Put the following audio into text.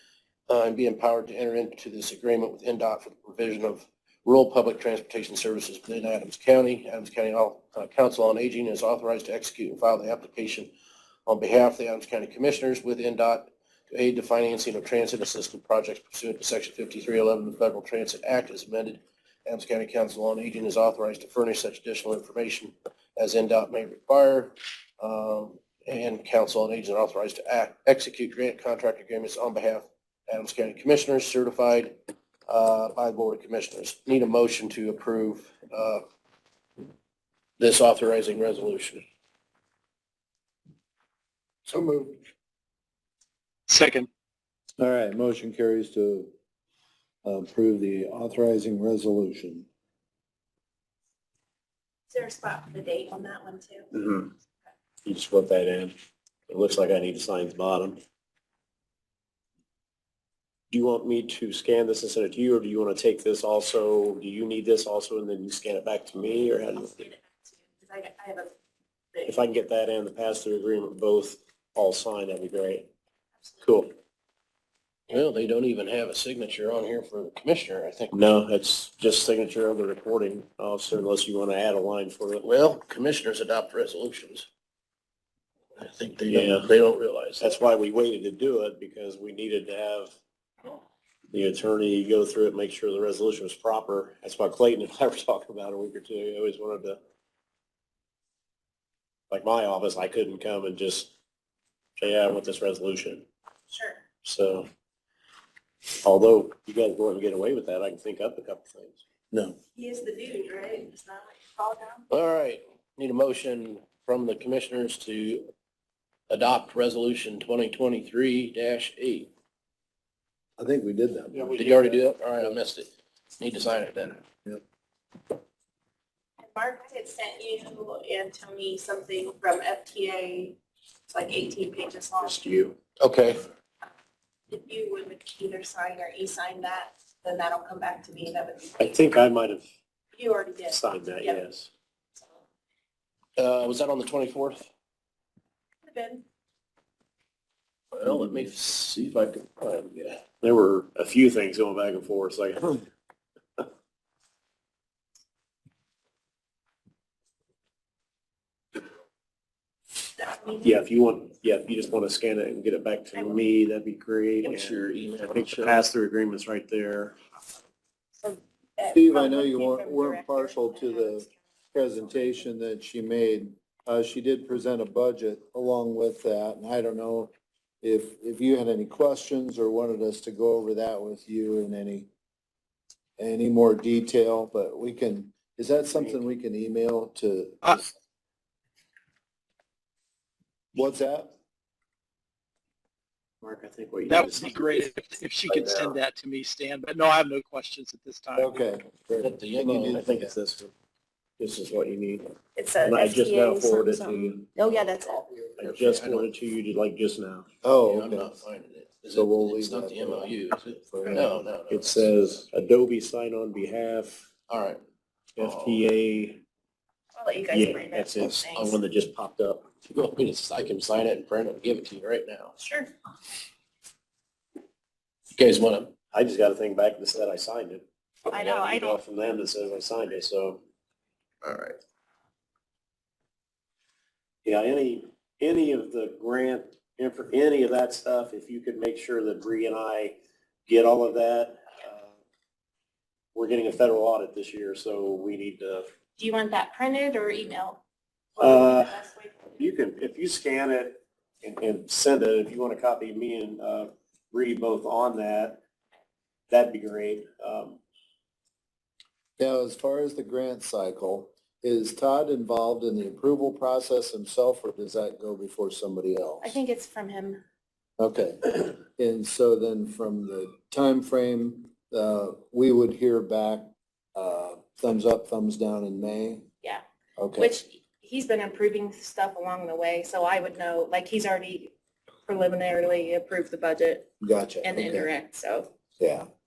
uh, and be empowered to enter into this agreement with NDOT for the provision of rural public transportation services within Adams County. Adams County Al- uh, Council on Aging is authorized to execute and file the application on behalf of the Adams County Commissioners with NDOT to aid the financing of transit assistance projects pursuant to Section 5311 of the Federal Transit Act as amended. Adams County Council on Aging is authorized to furnish such additional information as NDOT may require. Um, and council and agent authorized to act, execute grant contract agreements on behalf of Adams County Commissioners certified uh, by the Board of Commissioners. Need a motion to approve uh, this authorizing resolution. So moved. Second. All right, motion carries to approve the authorizing resolution. Is there a spot for the date on that one too? You just put that in. It looks like I need to sign the bottom. Do you want me to scan this and send it to you, or do you want to take this also? Do you need this also, and then you scan it back to me, or how do I'll you? scan it back to you, 'cause I, I have a, If I can get that and the pass-through agreement, both all signed, that'd be great. absolutely. Cool. Well, they don't even have a signature on here for the commissioner, I think. No, it's just signature of the recording officer, unless you want to add a line for it. Well, commissioners adopt resolutions. I think they Yeah. don't, they don't realize that. That's why we waited to do it, because we needed to have oh, the attorney go through it, make sure the resolution was proper. That's why Clayton and I were talking about it a week or two. I always wanted to, like my office, I couldn't come and just say, yeah, I want this resolution. Sure. So although you guys wouldn't get away with that, I can think up a couple things. No. He is the dude, right? It's not like fall down. All right, need a motion from the commissioners to adopt resolution twenty twenty-three eight. I think we did that. Did you already do that? All right, I missed it. Need to sign it then. And Mark had sent you and Tony something from FTA, it's like eighteen pages long. you. Okay, If you would either sign or e-sign that, then that'll come back to me, that would be I great. think I might have You already did. signed that, Yep. yes. so. uh, was that on the twenty-fourth? Could've been. Well, let me see if I can find it. There were a few things going back and forth, like, hmm. That meeting. Yeah, if you want, yeah, if you just want to scan it and get it back to me, that'd be great. What's And your I email? think the pass-through agreement's right there. Uh, Steve, I know you from weren't- weren't director partial to and the- Adams County. Presentation that she made, uh, she did present a budget along with that, and I don't know if, if you had any questions or wanted us to go over that with you in any, any more detail, but we can, is that something we can email to? Uh. What's that? Mark, I think what you. That did is- would be great if, if she Right could send that to me, Stan, but no, I have no questions at this time. Okay. great. At the Can you do end, I think it's this one. This is what you need. It's a And I just now FTA forwarded something, it something. to you. Oh, yeah, that's it. I just forwarded to you, like just now. Oh, I'm okay. not finding it. Is So we'll it, it's leave not that the there. MOU, is it? No, no, no. It says Adobe sign on behalf, All right, Oh. FTA. I'll let you guys Yeah, bring that. that's it. The Thanks. one that just popped up. you want me to, I can sign it and print it and give it to you right now. Sure. You guys want to, I just got a thing back that said I signed it. I know, got an I email don't- From them that says I signed it, so. all right. Yeah, any, any of the grant, inf- any of that stuff, if you could make sure that Bree and I get all of that. uh, We're getting a federal audit this year, so we need to, Do you want that printed or emailed? Uh, Best way to do it. you can, if you scan it and, and send it, if you want to copy me and uh, Bree both on that, that'd be great. Um, Now, as far as the grant cycle, is Todd involved in the approval process himself, or does that go before somebody else? I think it's from him. Okay, and so then from the timeframe, uh, we would hear back, uh, thumbs up, thumbs down in May? Yeah. Okay, Which he's been approving stuff along the way, so I would know, like, he's already preliminarily approved the budget gotcha. and the okay, indirect, so, Yeah,